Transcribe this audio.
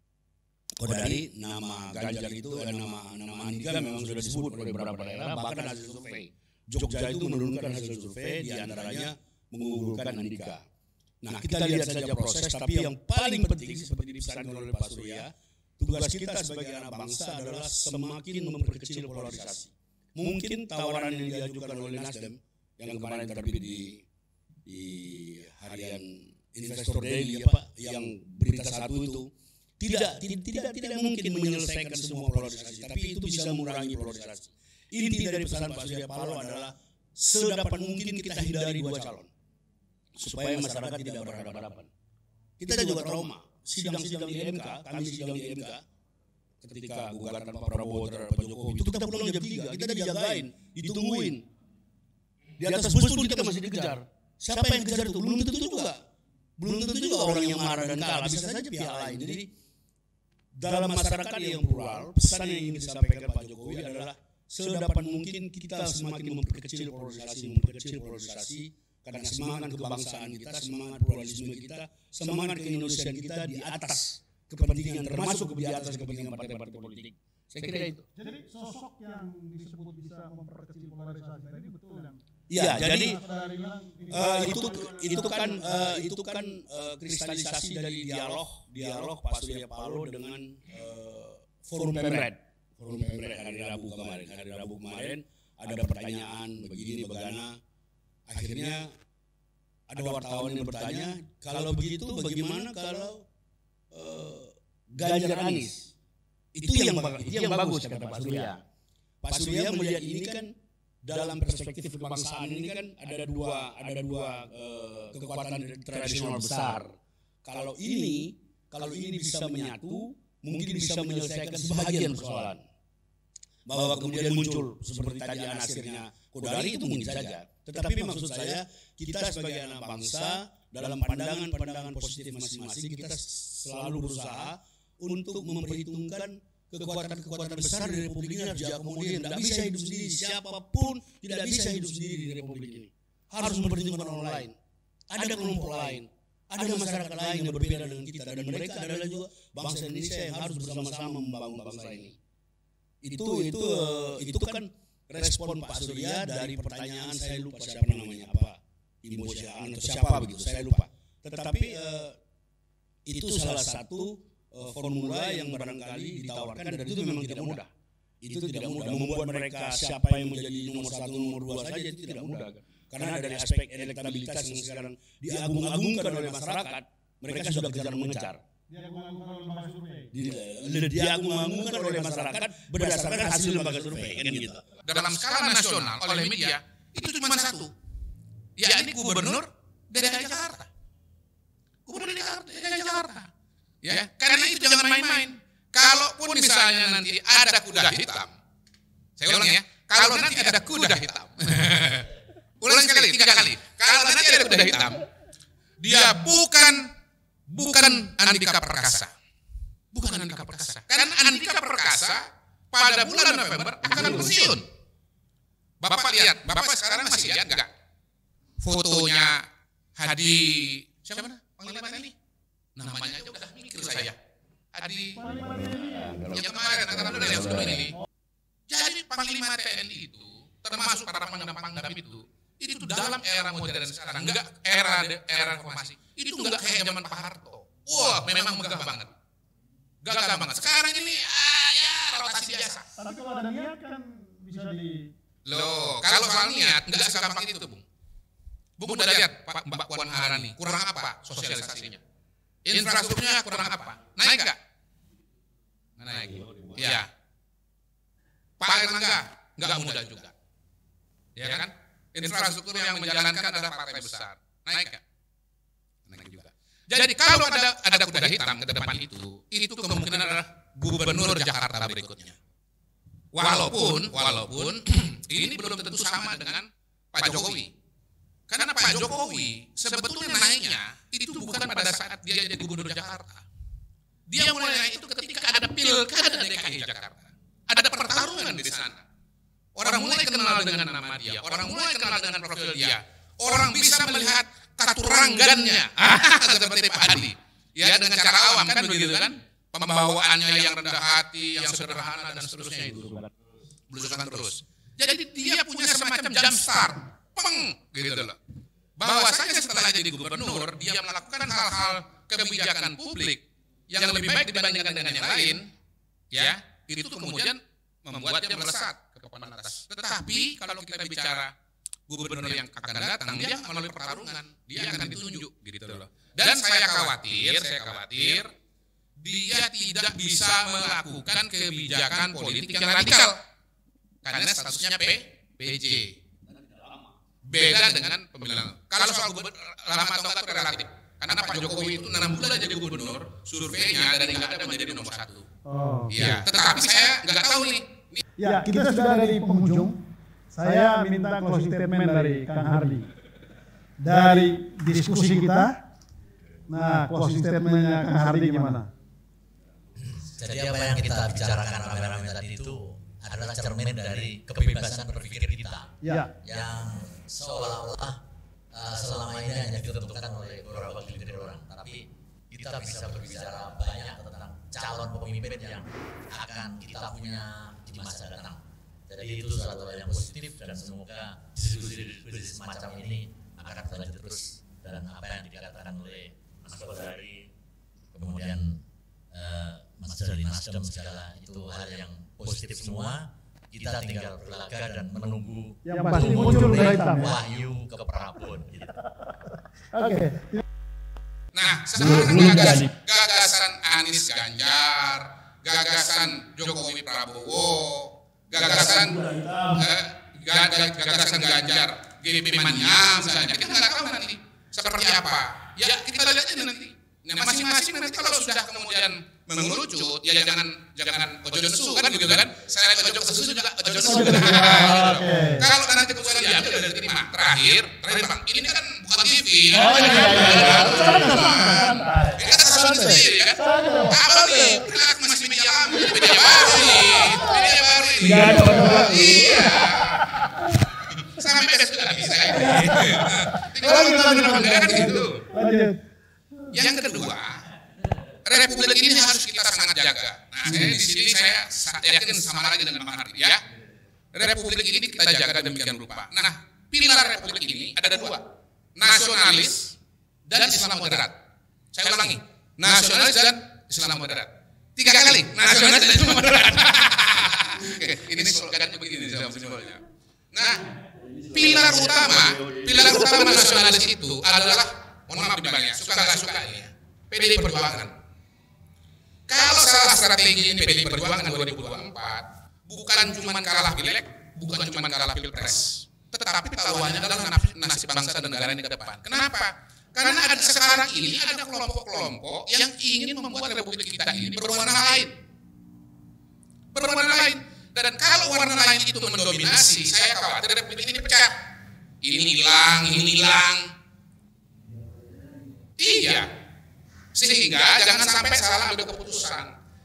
Kodari nama Ganjar itu eh, nama nama Andika memang sudah disebut oleh beberapa daerah bahkan hasil survei. Jogja itu menurunkan hasil survei di antaranya mengunggulkan Andika. Nah kita lihat saja proses tapi yang paling penting seperti dipesankan oleh Pak Surya tugas kita sebagai anak bangsa adalah semakin memperkecil polarisasi. Mungkin tawaran yang diajukan oleh Nasdem yang kemarin terbit di di harian Investor Daily apa yang berita satu itu. tidak tidak tidak, tidak mungkin menyelesaikan semua polarisasi tapi itu bisa mengurangi polarisasi. Inti dari pesan Pak Surya Paloh adalah sedapat mungkin kita hindari dua calon. supaya masyarakat tidak berhadapan-hadapan. Kita juga trauma sidang-sidang di MK, kami sidang di MK ketika gugatan Pak Prabowo terhadap Pak Jokowi itu kita pulang jam 3, kita dijagain, ditungguin. Di atas bus pun kita masih dikejar. Siapa yang kejar itu? Belum tentu juga. Belum tentu juga orang yang marah dan kalah, bisa saja pihak lain. Jadi dalam masyarakat yang plural, pesan yang ingin disampaikan Pak Jokowi adalah sedapat mungkin kita semakin memperkecil polarisasi, memperkecil polarisasi, karena semangat kebangsaan kita, semangat pluralisme kita, semangat keindonesiaan kita di atas kepentingan termasuk di atas kepentingan partai-partai politik. Saya kira itu. Jadi sosok yang disebut bisa memperkecil polarisasi tadi betul yang Iya, jadi ini eh, itu itu kan eh, itu kan eh, kristalisasi dari dialog dialog Pak Surya Paloh dengan eh, forum Pemret. Forum Pemret hari Rabu kemarin. Hari Rabu kemarin ada pertanyaan begini bagaimana akhirnya ada wartawan yang bertanya kalau begitu bagaimana kalau eh, Ganjar Anies itu yang bag- itu yang bagus kata Pak Surya. Pak Surya melihat ini kan dalam perspektif kebangsaan ini kan ada dua ada dua eh, kekuatan tradisional besar. Kalau ini kalau ini bisa menyatu mungkin bisa menyelesaikan sebagian persoalan. Bahwa kemudian muncul seperti tadi anasirnya Kodari itu mungkin saja. Tetapi maksud saya kita sebagai anak bangsa dalam pandangan-pandangan positif masing-masing kita selalu berusaha untuk memperhitungkan kekuatan-kekuatan besar di Republik ini harus diakomodir. Tidak bisa hidup sendiri. Siapa pun tidak bisa hidup sendiri di Republik ini. Harus memperhitungkan orang lain. Ada kelompok lain. Ada masyarakat lain yang berbeda dengan kita. Dan mereka adalah juga bangsa Indonesia yang harus bersama-sama membangun bangsa ini. Itu itu eh, itu kan respon Pak Surya dari pertanyaan saya lupa siapa namanya. apa Syaan atau siapa begitu? Saya lupa. Tetapi eh, itu salah satu eh, formula yang barangkali ditawarkan dan itu memang tidak mudah. Itu tidak mudah. membuat mereka siapa yang menjadi nomor satu nomor dua saja itu tidak mudah. Karena dari aspek elektabilitas yang sekarang diagung-agungkan oleh masyarakat, mereka sudah kejar mengejar. Dia mengakukan lembaga survei. Di- Diagung-agungkan oleh masyarakat berdasarkan hasil lembaga survei kan gitu. dalam skala nasional oleh media itu cuma satu yakni gubernur DKI Jakarta gubernur DKI Jakarta ya karena itu jangan main-main kalaupun misalnya nanti ada kuda hitam saya ulang ya kalau nanti ada kuda hitam Ulang sekali, tiga kali. Kalau nanti ada kuda hitam, dia bukan bukan Andika Perkasa. Bukan Andika Perkasa. Karena Andika Perkasa pada bulan November akan pensiun. Bapak lihat, Bapak sekarang masih lihat nggak fotonya Hadi siapa mana? Panglima ini? Namanya aja udah mikir saya. Hadi yang kemarin antara dulu yang sebelum ini. Jadi Panglima TNI itu termasuk para pangdam-pangdam itu itu dalam era modern sekarang enggak era era reformasi itu enggak kayak zaman Pak Harto. Wah memang megah banget. gagah banget. sekarang ini ah, ya rotasi biasa. Tapi kalau ada niat kan bisa di loh kalau soal niat enggak segampang itu bung. Bung udah lihat Pak Mbak Puan Maharani kurang apa sosialisasinya? infrastrukturnya kurang apa? naik enggak naik. Ya Pak Erlangga enggak mudah juga. ya kan? infrastruktur yang menjalankan adalah partai besar. Naik nggak? Jadi kalau ada ada kuda hitam ke depan itu, itu kemungkinan adalah gubernur Jakarta berikutnya. Walaupun walaupun ini belum tentu sama dengan Pak Jokowi. Karena Pak Jokowi sebetulnya naiknya itu bukan pada saat dia jadi gubernur Jakarta. Dia mulai naik itu ketika ada pilkada DKI Jakarta. Ada pertarungan di sana. Orang mulai kenal dengan nama dia, orang mulai kenal dengan profil dia. Orang bisa melihat katuranggannya, seperti Pak Hadi. Ya dengan cara awam kan begitu kan? Pembawaannya yang rendah hati, yang sederhana dan seterusnya itu. Belusukan terus. Jadi dia punya semacam jam start, peng gitu loh. Bahwasanya setelah jadi gubernur, dia melakukan hal-hal kebijakan publik yang lebih baik dibandingkan dengan yang lain, ya itu kemudian membuat dia melesat ke papan atas. Tetapi kalau kita bicara gubernur yang akan datang, dia melalui pertarungan, dia akan ditunjuk gitu loh. Dan saya khawatir, saya khawatir dia tidak bisa melakukan kebijakan politik yang radikal karena statusnya P, PJ. Beda dengan pemilihan. Kalau soal gubernur lama atau enggak relatif. Karena Pak Jokowi itu enam bulan jadi gubernur, surveinya dari nggak ada menjadi nomor satu. Oh. Iya, tetapi saya nggak tahu nih. Ya, kita sudah dari penghujung. Saya minta closing statement dari Kang Hardi. Dari diskusi kita, nah closing statementnya Kang Hardi gimana? Jadi apa yang kita bicarakan rame-rame tadi itu adalah cermin dari kebebasan berpikir kita Ya, yang seolah-olah uh, selama ini hanya ditentukan oleh beberapa gelintir orang, tapi kita bisa berbicara banyak tentang calon pemimpin yang akan kita punya di masa datang. Jadi itu suatu hal yang positif dan semoga diskusi-diskusi semacam ini akan berlanjut terus dan apa yang dikatakan oleh Mas Kodari kemudian eh, Mas dari Nasdem segala itu hal yang positif semua kita tinggal berlaga dan menunggu yang pasti muncul dari hitam ya. wahyu ke Prabon gitu. Oke, Nah, sekarang gagasan, gagasan Anies Ganjar, gagasan Jokowi Prabowo, gagasan eh, gaga- gagasan Ganjar GP Mania misalnya, kita nggak tahu nanti seperti apa. Ya kita lihat aja nanti. Nah, masing-masing nanti kalau sudah kemudian mengerucut, ya jangan jangan ojo nesu kan begitu kan? Saya ojo nesu juga ojo nesu. Oke. Kalau nanti keputusan diambil dari terima. Terakhir, terakhir bang, ini kan bukan TV. Oh iya iya. Ini kan kesalahan sendiri kan? Apa nih? Media baru nih, media baru ini. Tidak ada orang Iya. Sampai besok bisa. Tinggal ngomong lanjut. kan gitu. Lanjut. Yang kedua, Republik ini harus kita sangat jaga. Nah, saya di sini saya sa- yakin sama lagi dengan Bang Hardi ya. Republik ini kita jaga demikian rupa. Nah, pilar Republik ini ada dua, nasionalis dan Islam moderat. Saya ulangi, nasionalis dan Islam moderat. Tiga kali, nasionalis dan. Oke, ini slogannya begini simbolnya. Nah, pilar utama, pilar utama nasionalis itu adalah, mohon maaf nih Bang ya, suka nggak suka ya, PDI Perjuangan. Kalau salah strategi ini PDI Perjuangan 2024, bukan cuma kalah pileg, bukan cuma kalah pilpres, tetapi taruhannya adalah nasib bangsa dan negara ini ke depan. Kenapa? Karena ada sekarang ini ada kelompok-kelompok yang ingin membuat republik kita ini berwarna lain. Berwarna lain. Dan kalau warna lain itu mendominasi, saya khawatir republik ini pecah. ini hilang, ini hilang. Iya. Sehingga jangan sampai salah ambil keputusan.